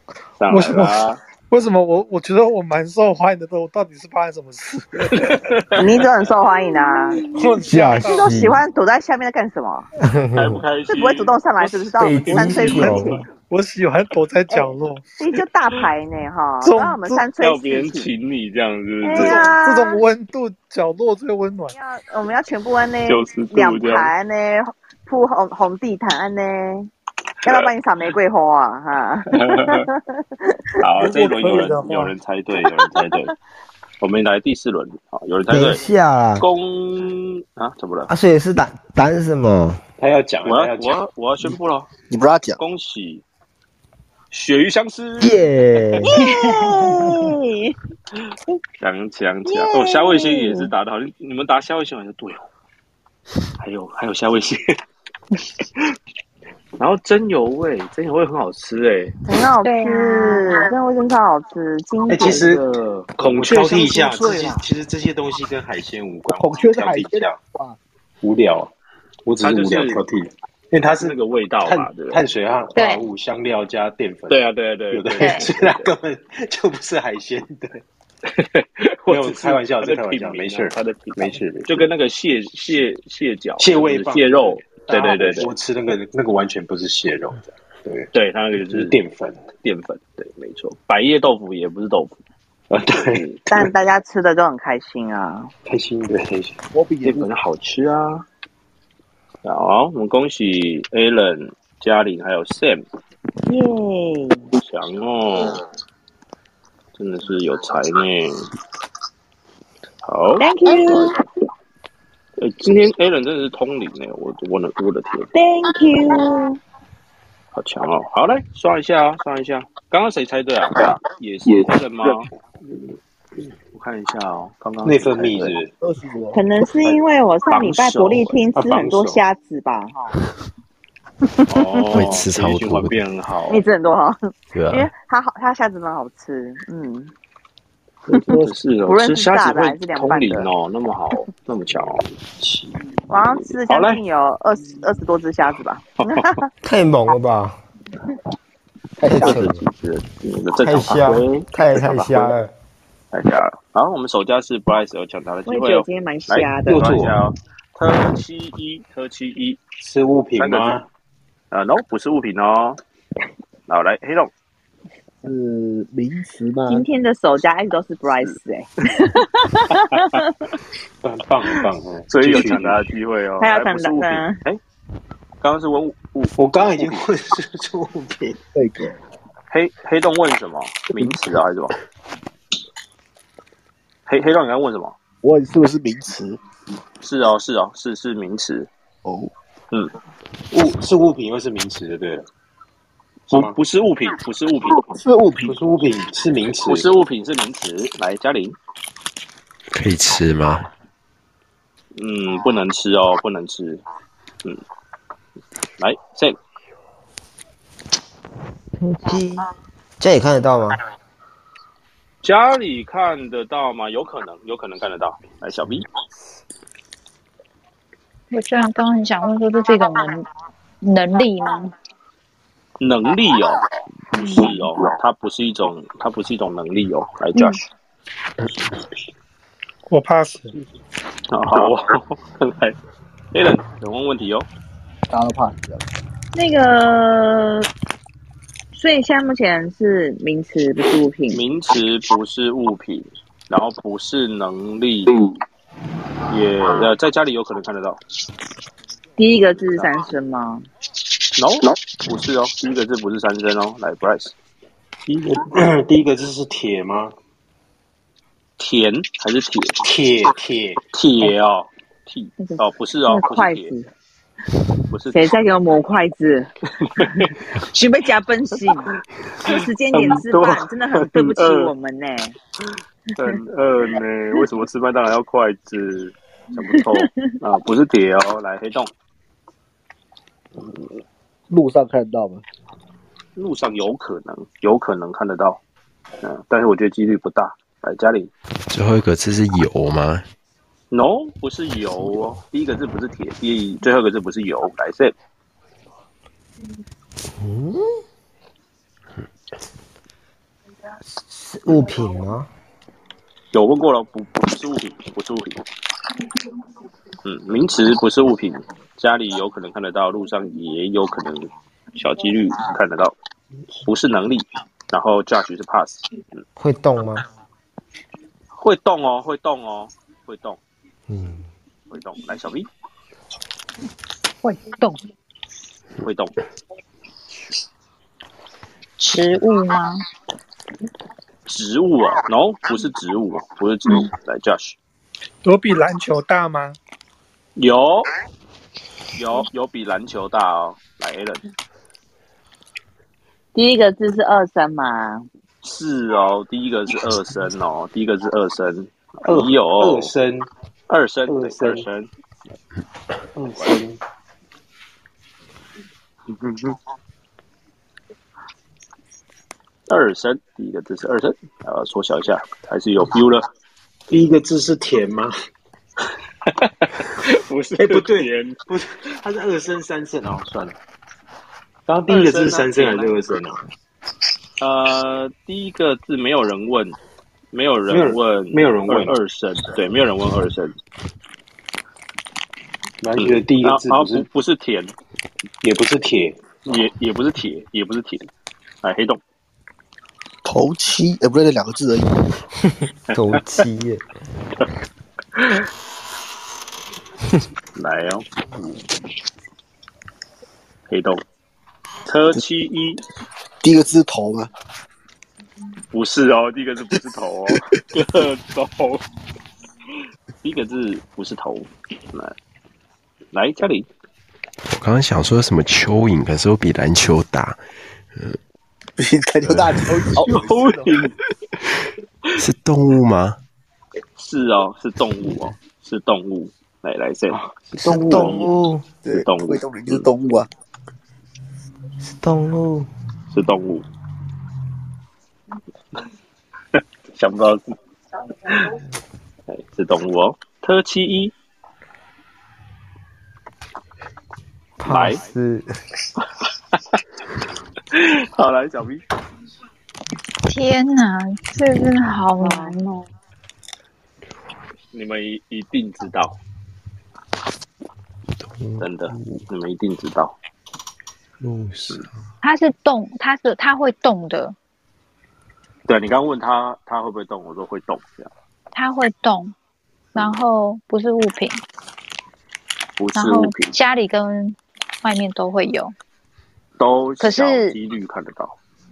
来，上来啦。为什么我我觉得我蛮受欢迎的？我到底是发生什么事？你一直很受欢迎啊，嗯我吓到这都喜欢躲在下面在干什么？开 不开是心？不会主动上来，是不是？到北京哎三吹球四请，我喜欢躲在角落。你哎就大牌呢哈，这种让我们三吹要别人四请。请你这样子，哎这种呀，这种温度，角落最温暖。要我们要全部按呢， 90度两排呢，铺红红地毯按呢，要不要帮你撒玫瑰花啊？哈， 好，这一轮有人如果可以的话有人猜对，有人猜对。我们来第四轮，好，有人猜等对一。下啦，公啊，怎么了？ 啊，所以是答答案是什么？他要讲，我他要要我讲，要我要宣布了，你不让他讲，恭喜鳕鱼相思，耶，耶强强强！哦，虾味鲜也是打的好，你你们 打虾味鲜好像对哦。还有还有虾味鲜， 然后蒸油味，蒸油味很好吃哎、 很好吃，真的味噌超好吃，经哎、典的。其实孔雀挑剔一下，香酥这脆些啦其实这些东西跟海鲜无关。孔雀是我挑海剔一鲜下，哇，无聊，我只它是就无聊是挑剔，因为它是那个味道嘛碳，对不对碳？水和对化合物、香料加淀粉。对啊，对啊，对有啊，的对啊，所以它根本就不是海鲜 的。没有我只是开玩笑它的开玩品笑名没啊事它的品名没事没事就跟那个蟹蟹蟹脚、蟹味棒蟹肉，对对对大家对我，吃那个那个完全不是蟹肉的，对，对它那个就就是是淀粉淀粉，对，没错，百叶豆腐也不是豆腐，嗯啊， 对，但大家吃的都很开心啊。开心的开心。我比这也个很好吃啊。好，我们恭喜 Alan、嘉玲还有 Sam 耶、强哦，真的是有才呢。好， Thank you, 哎呃，今天 Alan 真的是通灵呢，我我的我的天， Thank you。好强哦！好嘞，刷一下啊，刷一下。刚刚谁猜对啊？也是 Alan 吗？我看一下哦，刚刚内分泌是不是？二十五，可能是因为我上礼拜伯利厅啊吃很多榜首虾子吧，哈、哦，会吃差不 多循环变很好哎你，吃很多哈、对因为啊，它好，它虾子蛮好吃，嗯，真的是哦不，论吃是虾大子的还会是凉通拌的灵哦，那么好，那么强哦，奇我好像吃了好嘞将近有二十二十多只虾子吧， 太猛了吧！太吓人了，是嗯那个正太常瞎发挥，，太太瞎了。太瞎了。然后我们首家是 Bryce 有抢答的我机也觉会得我哦今，天蛮来瞎的啊又。做一下哦，特七一，特七一，是物品三个吗？啊，no，不是物品哦。好，来黑龙，是零食吗？今天的首家一直都是 Bryce 哎、棒棒 棒！嗯所以有继续抢答的机会哦。还有来不是抢物答嗯品，呢哎，刚刚是问物物我刚刚已经问是不是物品，这个黑黑洞问什么名词啊，还是什么？黑黑洞你刚刚问什么？我问是不是名词？是哦，是哦，是是名词，哦，物是物品又是名词的，对了，不是吗不是物品，不是物品，是物品不，是物品是名词，不是物品是名词。来，嘉玲，可以吃吗？嗯，不能吃哦，不能吃。嗯，来，Sam，鸡，这也看得到吗？家里看得到吗？有可能，有可能看得到。来，小 B，我居然刚刚很想问说，这是一种能能力吗？能力哦，不是哦，它不是一种，它不是一种能力哦。来，Josh，我 pass。好好哦，来，Alan，有问问题哦。大家都怕你这样。那个，所以现在目前是名词，不是物品。名词不是物品，然后不是能力，也呃，在家里有可能看得到。第一个字是三声吗？ No No，不是哦，第一个字不是三声哦。来，Bryce，第一个 第一个字是铁吗？甜还是铁？铁铁铁哦，铁那个哦，不是那哦，个不是筷铁，子，不是谁在给我磨筷 子？准备加本性，这时间点很吃多饭真的很嗯对不起很饿我们呢、很饿呢。为什么吃麦当劳要筷子？想不 透啊，不是铁哦。来，黑洞，路上看得到吗？路上有可能，有可能看得到，嗯、但是我觉得几率不大。来，家里最后一个字是油吗？ No，不是油哦，第一个字不是铁，第最后一个字不是油，来色。是物品吗？有问过了，不不是物品，不是物品。嗯，名词不是物品，家里有可能看得到，路上也有可能小几率看得到，不是能力。然后 judge 是 pass，会动吗？会动哦，会动哦，会动，嗯，会动。来，小 V 会动会动，植物吗？植物哦，no，不是植物哦，不是植物。来，judge 我比篮球大吗？有有有比篮球大哦，来 a l a n 第一个字是二声吗？是哦，第一个是二声哦，第一个是二声，二有哦二声二声二对声二声，二声嗯哼，二声，第一个字是二声，啊，缩小一下，还是有 feel 了。第一个字是甜吗？不是，哎，不对，不是，它是二声三声哦，算了。刚刚第一个字是三声还是二声啊？呃，第一个字没有人问，没有人问，没有人问二二声，对，没有人问二声。然后觉得第一个字好不像不是，不是甜，也不是铁，也也不是铁，也不是铁，哎，黑洞，头七，哎，不对，两个字而已。头七嗯 耶，来哦，嗯黑洞，车七一第一个字是头吗？不是哦，第一个字不是 头哦，个头，第一个字不是头，来，来家里，我刚刚想说什么蚯蚓，可是我比篮球大，呃， 比篮球大蚯哦蚓是动物吗？是哦，是动物哦，是动物，来来谁？动物，动物，对，动物会动的就是动物啊。动物是动物， 想不到是，哎，是动物哦，特七一，怕是好来小 B，天哪，这真的好难哦！你们一一定知道，真的，你们一定知道，路是它是动，它是它会动的，对你刚问他他会不会动，我说会动，这样它会动，然后不是物品，不然是后物品，家里跟外面都会有，都可是小几率看得到，